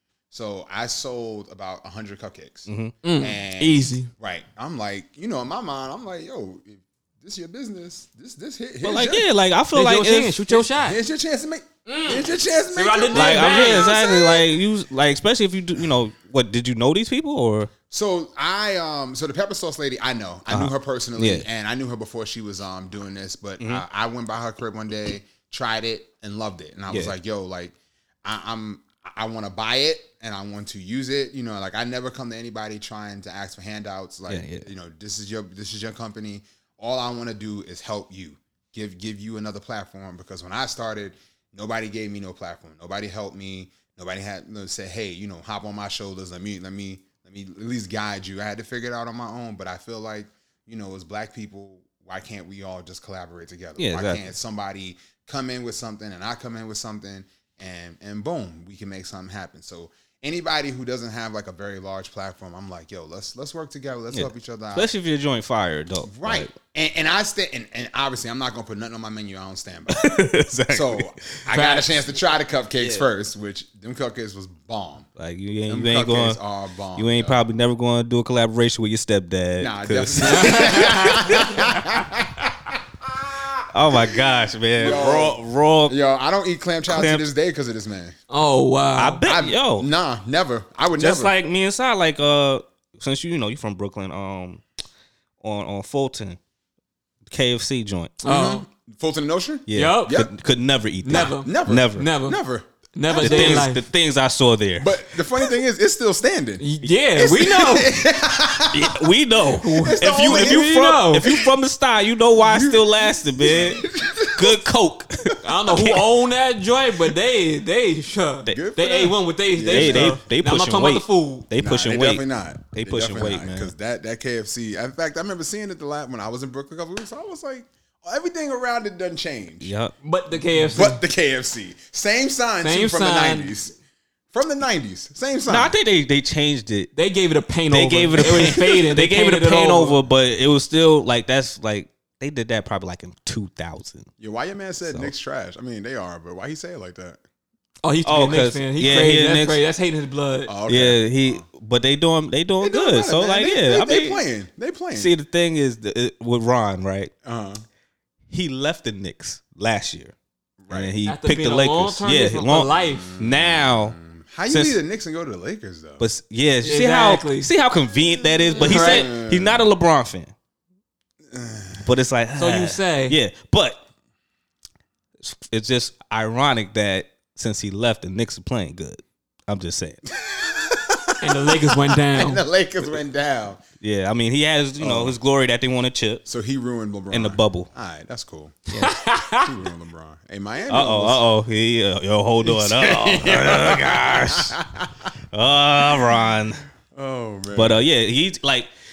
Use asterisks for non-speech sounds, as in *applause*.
So I sold about hundred cupcakes. And- Easy. Right. I'm like, you know, in my mind, I'm like, yo, if this your business. This this hit. but Here's like your, yeah, like I feel Shoot like your chance. if, Shoot your shot. Here's your chance to make. Here's your chance to make. what I your did there? money, like I'm Man, yeah, you know what I'm exactly. saying? Like you like especially if you do you know what did you know these people Uh, or So I um so the pepper sauce lady I know I knew her personally Uh-huh. Yeah. Mm-hmm. and I knew her before she was um doing this but I, I went by her crib one day tried it and loved it and I was Yeah. like yo like I, I'm I want to buy it and I want to use it you know like I never come to anybody trying to ask for handouts like Yeah, yeah. you know this is your this is your company all I want to do is help you give give you another platform because when I started nobody gave me no platform nobody helped me nobody had no said hey you know hop on my shoulders let me let me let me at least guide you I had to figure it out on my own but I feel like you know as black people why can't we all just collaborate together Yeah, why exactly. can't somebody come in with something and I come in with something and and boom we can make something happen so anybody who doesn't have like a very large platform I'm like yo let's let's work together let's help each other out especially if you're joint fire though. Right. Like, and, and I stand, and, and obviously, I'm not going to put nothing on my menu I don't stand by. *laughs* exactly. so I got a Facts. chance to try the cupcakes first, which them cupcakes was bomb. like you ain't Them you ain't cupcakes going are bomb. you ain't yo. probably never going to do a collaboration with your stepdad. Nah, 'cause- definitely. *laughs* oh my gosh, man. Yo. Raw raw. yo, I don't eat clam chowder Clam- to this day because of this man. Oh, I wow. bet I, yo. Nah, never. I would Just never. like me inside, like uh, since you, you know you from Brooklyn, um, on on Fulton, KFC joint. mm-hmm. Oh. Fulton and Ocean? Yeah, Yup. Could, could never eat that. Never. Never. Never. Never. Never. Never The a day in things, life. the things I saw there, But the funny thing is, it's still standing. yeah, *laughs* we know. Yeah, we know. if you only- if you we from know. if you from the style, you know why it still lasted, *laughs* man. Good Coke. I don't know who owned that joint, but they they sure they, Good for they ate them. one with they they They they stuff. Now, they I'm not pushing talking weight. about the food. They Nah, pushing they weight. Definitely not. They pushing weight, man. Because that that KFC. In fact, I remember seeing it the last when I was in Brooklyn a couple weeks. I was like, everything around it doesn't change. Yup. But the KFC. But the KFC, same sign too, Same from sign. the nineties, from the nineties, same sign. No, I think they they changed it. they gave it a paint They over. gave it a was paint. *laughs* faded. They, gave it painted a paint over. but it was still like that's like they did that probably like in two thousand. yeah, why your man said Nick's trash? I mean, they are, but why he say it like that? Oh, he's Oh, oh, a Knicks 'cause- fan. He yeah, he crazy. a That's Knicks- crazy. That's hating his blood. Oh, okay. Yeah, he. But they doing they doing It don't good. matter, so man. like they, yeah, they, I they mean, playing, they playing. see the thing is the, it, with Ron right. uh-huh. He left the Knicks last year. Right. And he After picked being the a Lakers. long-term yeah, difference for life. Now How you Since- leave the Knicks and go to the Lakers though? But s- yeah, Exactly. see how see how convenient that is. But he said Right. he's not a LeBron fan. But it's like ah, So you say. yeah. But it's- it's just ironic that since he left, the Knicks are playing good. I'm just saying. and the Lakers *laughs* went down. *laughs* the Lakers went down, Yeah, I mean he has you know his glory that they want to chip. so he ruined LeBron In the bubble. All right, that's cool. *laughs* he ruined LeBron. Hey, Miami. Uh oh, was- uh oh. He, uh, yo, hold on. Uh-oh. oh, *laughs* gosh. Uh, Ron. oh man. But uh, yeah, he's like,